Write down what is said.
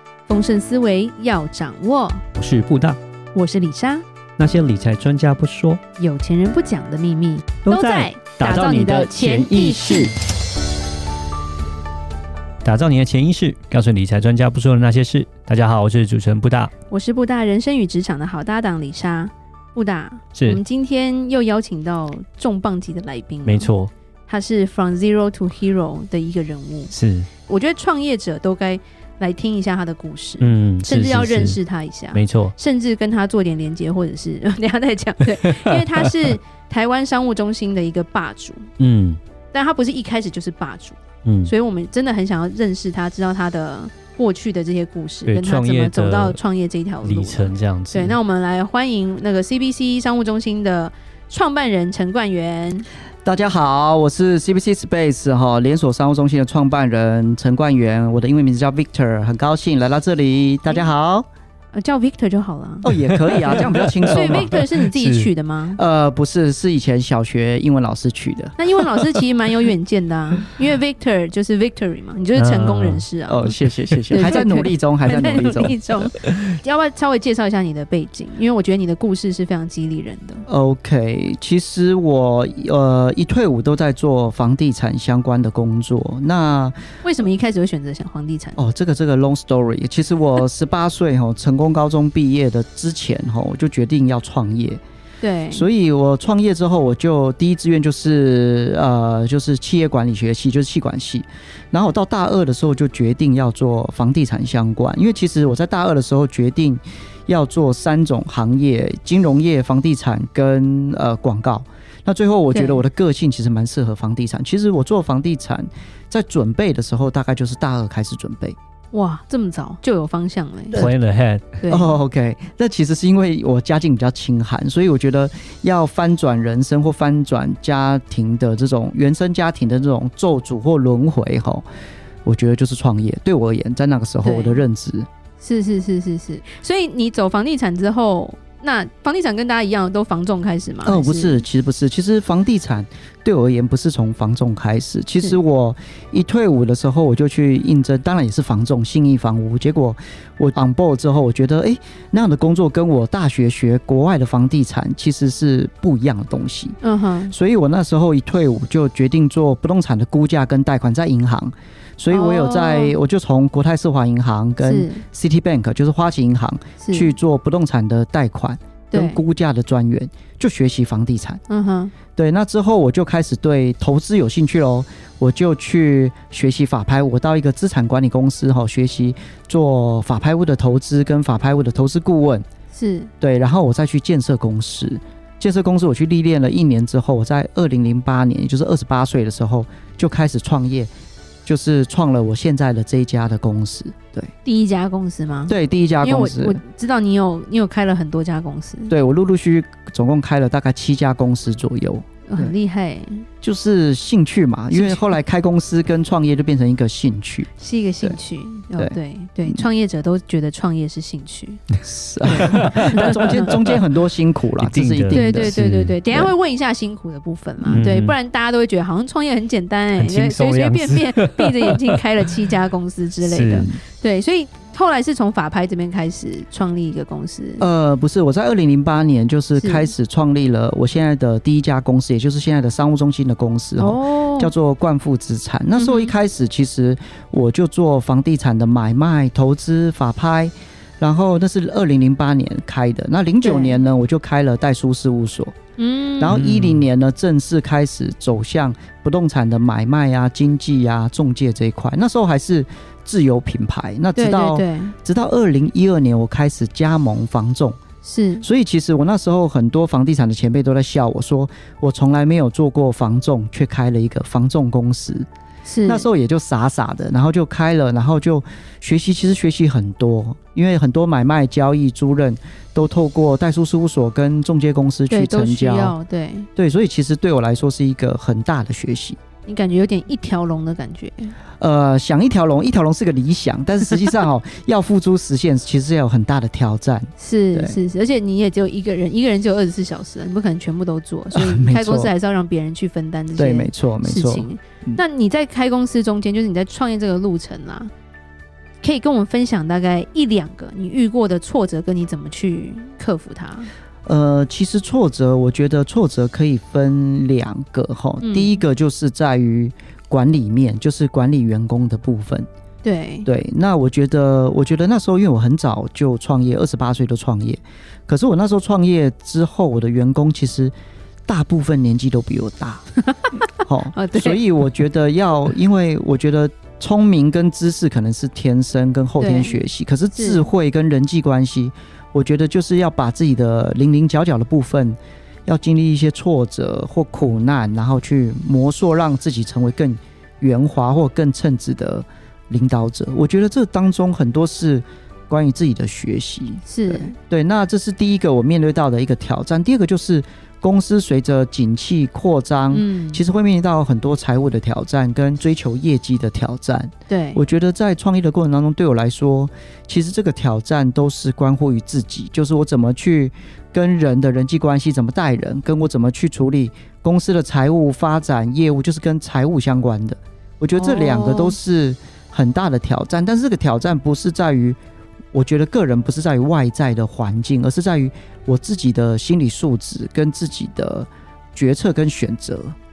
丰盛思维要掌握。我是布大。我是李莎，那些理财专家不说，有钱人不讲的秘密打造你的潜意识。，打造你的潜意识，告诉理财专家不说的那些事。大家好，我是主持人布大，我是布大人生与职场的好搭档李莎。布大，我是们今天又邀请到重磅级的来宾，没，错，他是 From Zero to Hero 的一个人物，是我觉得创业者都该来听一下他的故事，嗯，甚是至要是是认识啊他一下。没错，甚至跟他做点连接，或者是 等一下再讲，对，因为他是台湾商务中心的一个霸主，嗯但他不是一开始就是霸主，嗯，所以我们真的很想要认识他，知道他的过去的这些故事，对跟他怎创业么的走到创业这一条路里了程这样子。啊对，那我们来欢迎那个 CBC 商务中心的创办人陈冠元。大家好，我是 CBC Space 哈连锁商务中心的创办人陈冠元，我的英文名字叫 Victor，很高兴来到这里。大家好，呃，叫 Victor 就好了。哦也可以 啊，这样比较轻所以松嘛。 Victor 是你自己是取的吗？呃，不是，是以前小学英文老师取的。那英文老师其实蛮有远见的啊，因为 Victor 就是 victory 嘛，你就是成功人士啊。嗯哦，谢谢谢对谢，还在努力中，还在努力中。中。 要不要稍微介绍一下你的背景？因为我觉得你的故事是非常激励人的。 OK，其实我呃一退伍都在做房地产相关的工作。那为什么一开始会选择想房地产？哦，这个这个 long story，其实我十八岁哈成功高中毕业的之前哈，我就决定要创业。对，所以我创业之后，我就第一志愿就是呃，就是企业管理学系，就是气管系。然后我到大二的时候就决定要做房地产相关，因为其实我在大二的时候决定要做三种行业：金融业、房地产跟呃广告。那最后我觉对得我的个性其实蛮适合房地产。其实我做房地产在准备的时候，大概就是大二开始准备。哇，这么早就有方向了欸。 Plan ahead，对，哦、o k 那其实是因为我家境比较清寒，所以我觉得要翻转人生或翻转家庭的这种原生家庭的这种咒诅或轮回，哈，我觉得就是创业。对我而言，在那个时候对我的认知，是是是是是。所以你走房地产之后，那房地产跟大家一样都房仲开始吗？哦，还不是，，其实不是，其实房地产对我而言不是从房仲开始。其是实我一退伍的时候，我就去应征，当然也是房仲，信义房屋。结果我 on board 之后，我觉得，诶，那样的工作跟我大学学国外的房地产其实是不一样的东西。嗯哼，所以我那时候一退伍就决定做不动产的估价跟贷款在银行，所以我有在，哦我就从国泰世华银行跟是 City Bank 就是花旗银行是去做不动产的贷款跟对，估价的专员，就学习房地产。嗯哼，对，那之后我就开始对投资有兴趣喽，我就去学习法拍，我到一个资产管理公司哈、学习做法拍屋的投资跟法拍屋的投资顾问。是对，然后我再去建设公司。建设公司我去历练了一年之后，我在二零零八年，也就是二十八岁的时候就开始创业，就是创了我现在的这一家的公司。对第一家公司吗？，对，第一家因为公我司我，知道你有你有开了很多家公司，对我陆陆续续总共开了大概七家公司左右。很厉害欸，就是兴趣嘛，因为兴趣后来开公司跟创业就变成一个兴 趣，是一个兴趣。哦对对对，嗯创业者都觉得创业是兴趣。 是啊但 中间中间很多辛苦啦 一，这定的是一定的。对对对对对，等一下对会问一下辛苦的部分嘛，嗯对，不然大家都会觉得好像创业很简单哎，很轻随松随的随样便便闭着眼睛开了七家公司之类的是，对，所以后来是从法拍这边开始创立一个公司，呃，不是，我在二零零八年就是是开始创立了我现在的第一家公司，也就是现在的商务中心的公司哦。哦叫做冠富资产。那时候一嗯哼开始，其实我就做房地产的买卖、投资、法拍，然后那是二零零八年开的。那零对九年呢，我就开了代书事务所，嗯然后嗯一零年呢，正式开始走向不动产的买卖啊、经济啊、中介这一块。那时候还是自由品牌。那对直对到对，直到二零一二年，我开始加盟房仲。是所以其实我那时候很多房地产的前辈都在笑我说，我从来没有做过房仲，却开了一个房仲公司。是，那时候也就傻傻的，然后就开了，然后就学习，其实学习很多，因为很多买卖、交易、租赁都透过代书事务所跟中介公司去对都成需交。要，对对，所以其实对我来说是一个很大的学习。你感觉有点一条龙的感觉，呃，想一条龙，一条龙是个理想，但是实际上哦， 要付诸实现，其实要有很大的挑战。是对是是，而且你也只有一个人，一个人只有二十四小时啊，你不可能全部都做，所以 没开公司错还是要让别人去分担这些对，没错，没事错。情嗯。那你在开公司中间，就是你在创业这个路程啦，啊可以跟我们分享大概一两个你遇过的挫折，跟你怎么去克服它？呃，其实挫折，我觉得挫折可以分两个哈。嗯第一个就是在于管理面，就是管理员工的部分。嗯对，对，那我觉得，我觉得那时候因为我很早就创业，二十八岁就创业，可是我那时候创业之后，我的员工其实大部分年纪都比我 大，好、啊对所以我觉得要，因为我觉得。聪明跟知识可能是天生跟后天对学习，可是是智慧跟人际关系，我觉得就是要把自己的零零角角的部分，要经历一些挫折或苦难，然后去磨塑，让自己成为更圆滑或更称职的领导者。我觉得这当中很多是关于自己的学习。是对，对，那这是第一个我面对到的一个挑战。第二个就是公司随着景气扩张，嗯，其实实会面临到很多财务的挑战跟追求业绩的挑战。对，我觉得在创业的过程当中，对我来说，其实这个挑战都是关乎于自己，就是我怎么去跟人的人际关系，怎么带人，跟我怎么去处理公司的财务发展、业务，就是跟财务相关的。我觉得这两个哦都是很大的挑战，但是这个挑战不是在于，我觉得个人不是在于外在的环境，而是在于我自己的心理素质跟自己的决策跟选择。